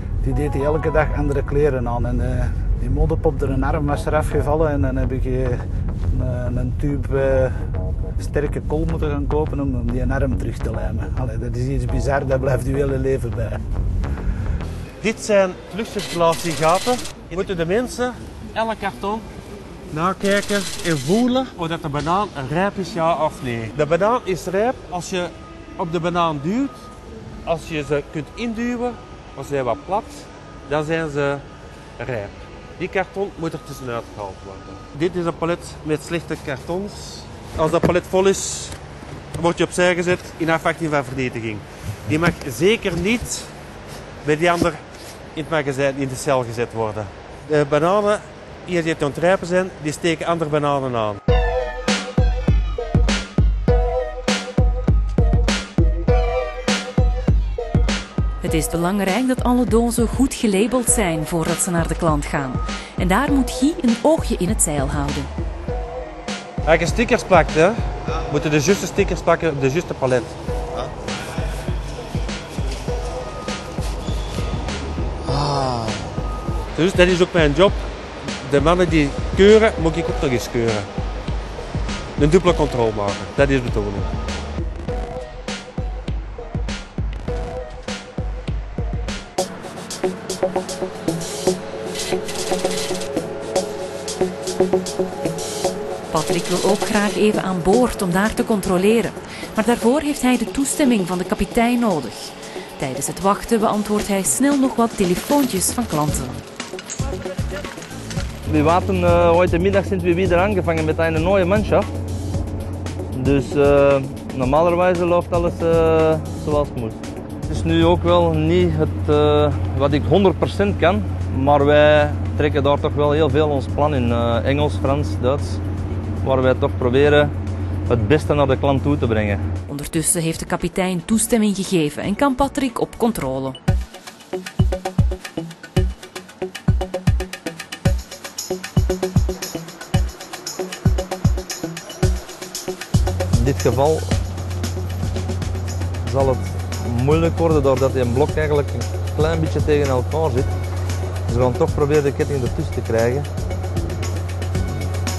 die deed hij elke dag andere kleren aan. En eh, die modepop, er een arm was eraf gevallen en dan heb ik eh, een, een tube eh, sterke kool moeten gaan kopen om, die arm terug te lijmen. Allee, dat is iets bizar, dat blijft uw hele leven bij. Dit zijn luchtcirculatiegaten. Moeten de mensen elk karton nakijken en voelen of dat de banaan rijp is, ja of nee. De banaan is rijp als je op de banaan duwt. Als je ze kunt induwen, als ze wat plat, dan zijn ze rijp. Die karton moet er tussenuit gehaald worden. Dit is een palet met slechte kartons. Als dat palet vol is, wordt je opzij gezet in afwachting van vernietiging. Die mag zeker niet bij die ander in het magazijn in de cel gezet worden. De bananen hier die ontrijpen zijn, die steken andere bananen aan. Het is belangrijk dat alle dozen goed gelabeld zijn voordat ze naar de klant gaan. En daar moet Guy een oogje in het zeil houden. Als je stickers plakt, hè, moeten de juiste stickers plakken op de juiste palet. Dus dat is ook mijn job. De mannen die keuren, moet ik ook nog eens keuren. Een dubbele controle maken, dat is de bedoeling. Patrick wil ook graag even aan boord om daar te controleren. Maar daarvoor heeft hij de toestemming van de kapitein nodig. Tijdens het wachten beantwoordt hij snel nog wat telefoontjes van klanten. We warten uh, heute Mittag sind wir wieder angefangen mit einer neuen Mannschaft. Dus uh, normalerweise läuft alles uh, zoals het moet. Het is nu ook wel niet het, wat ik 100% kan, maar wij trekken daar toch wel heel veel ons plan in. Engels, Frans, Duits, waar wij toch proberen het beste naar de klant toe te brengen. Ondertussen heeft de kapitein toestemming gegeven en kan Patrick op controle. In dit geval zal het moeilijk worden doordat die blok eigenlijk een klein beetje tegen elkaar zit. Dus we gaan toch proberen de ketting ertussen te krijgen.